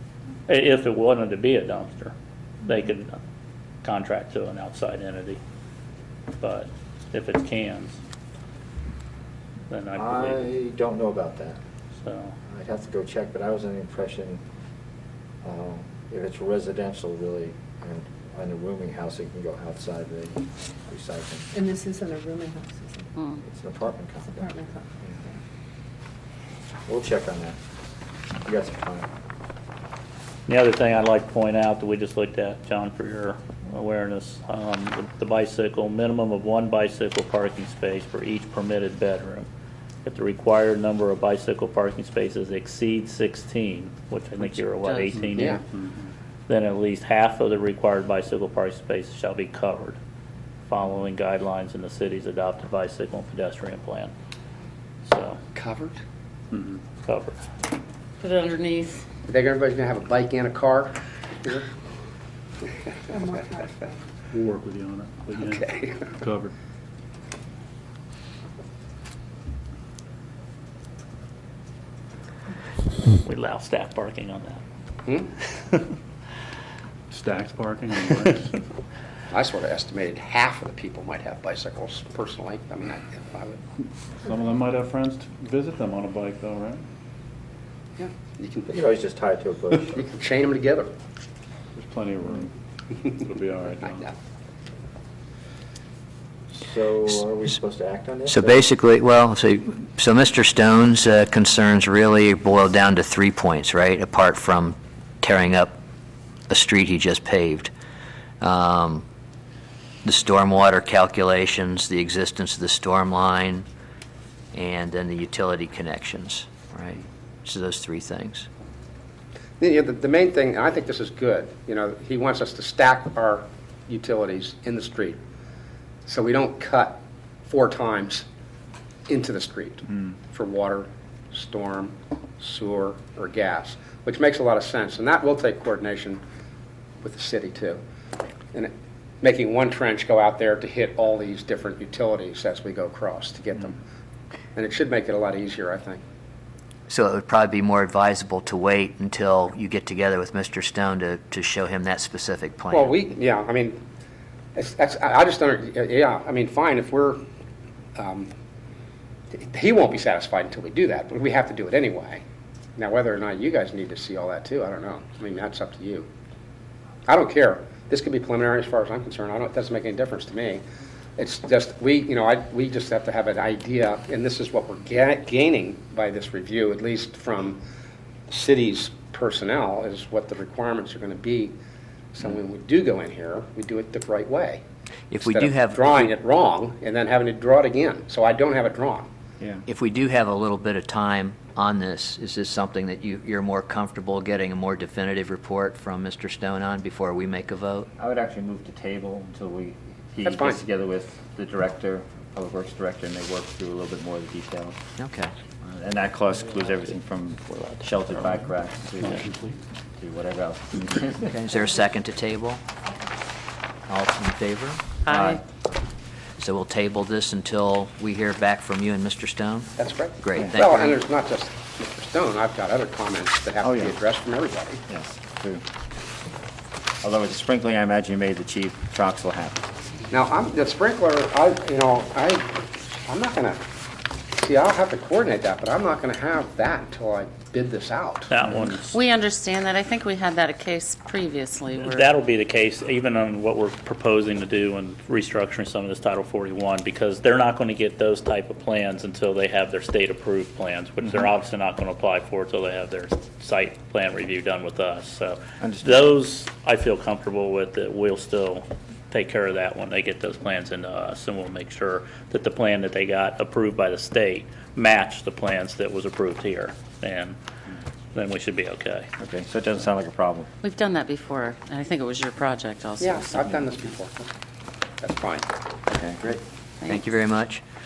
I- If it wanted to be a dumpster, they could contract to an outside entity. But if it's cans, then I believe, I don't know about that. so, I'd have to go check, but I was under the impression, um, if it's residential really, and on a rooming house, it can go outside the recycling. And this isn't a rooming house, is it? It's an apartment It's complex. apartment complex. We'll check on that. You got some time. the other thing I'd like to point out that we just looked at, John, for your awareness, um, the- the bicycle, minimum of one bicycle parking space for each permitted bedroom. If the required number of bicycle parking spaces exceeds 16, which I think you're, what, Does- 18 yeah. here? then at least half of the required bicycle parking space shall be covered, following guidelines in the city's adopted bicycle and pedestrian plan. So, Covered? covered. Put it underneath. I think everybody's gonna have a bike and a car here. I'm more proud of that. We'll work with you on it. but yeah, Okay. Covered. We allow staff parking on Hmm? that. Stacked parking and bikes. I sort of estimated half of the people might have bicycles personally. I mean, I, I would, Some of them might have friends to visit them on a bike though, right? yeah, you can, You can always just tie it to a bush. you can chain them together. There's plenty of room. It'll be all right, I John. know. So are we supposed to act on this? So basically, well, so, so Mr. Stone's uh, concerns really boil down to three points, right? Apart from tearing up a street he just paved. Um, The stormwater calculations, the existence of the storm line, and then the utility connections, right? So those three things. You know, The, the main thing, and I think this is good, you know, he wants us to stack our utilities in the street, so we don't cut four times into the street for water, storm, sewer, or gas, which makes a lot of sense, and that will take coordination with the city too. And it- making one trench go out there to hit all these different utilities as we go across to get them. And it should make it a lot easier, I think. So it would probably be more advisable to wait until you get together with Mr. Stone to, to show him that specific plan. Well, we, yeah, I mean, it's, that's, I I just don't, yeah, I mean, fine, if we're, um, he won't be satisfied until we do that, but we have to do it anyway. Now, whether or not you guys need to see all that too, I don't know. I mean, that's up to you. I don't care. This could be preliminary as far as I'm concerned. I don't, it doesn't make any difference to me. It's just, we, you know, I, we just have to have an idea, and this is what we're ga- gaining by this review, at least from city's personnel, is what the requirements are gonna be. So when we do go in here, we do it the right way. If we Instead do of have- Drawing it wrong and then having to draw it again. So I don't have it drawn. Yeah. If we do have a little bit of time on this, is this something that you, you're more comfortable getting a more definitive report from Mr. Stone on before we make a vote? I would actually move to table until we, he That's fine. gets together with the director, Public Works Director, and they work through a little bit more of the details. Okay. Uh, And that cost includes everything from sheltered bike racks to, to whatever else. Okay, is there a second to table? All in favor? Aye. So we'll table this until we hear back from you and Mr. Stone? That's correct. Great, thank Well, you. and there's not just Mr. Stone, I've got other comments that have Oh, to be yeah. addressed from everybody. Yes, true. Although with the sprinkling, I imagine you made the chief Troxel happy. Now, I'm, the sprinkler, I, you know, I, I'm not gonna, see, I'll have to coordinate that, but I'm not gonna have that until I bid this out. That one's, We understand that. I think we had that a case previously where. that'll be the case even on what we're proposing to do and restructuring some of this Title 41, because they're not going to get those type of plans until they have their state-approved plans, which they're obviously not going to apply for until they have their site plan review done with us, so. Understood. Those, I feel comfortable with, that we'll still take care of that when they get those plans into us, and we'll make sure that the plan that they got approved by the state matched the plans that was approved here, and then we should be okay. Okay, so it doesn't sound like a problem. We've done that before, and I think it was your project also. Yeah, so- I've done this before. That's fine. Okay, great. Thank you very much.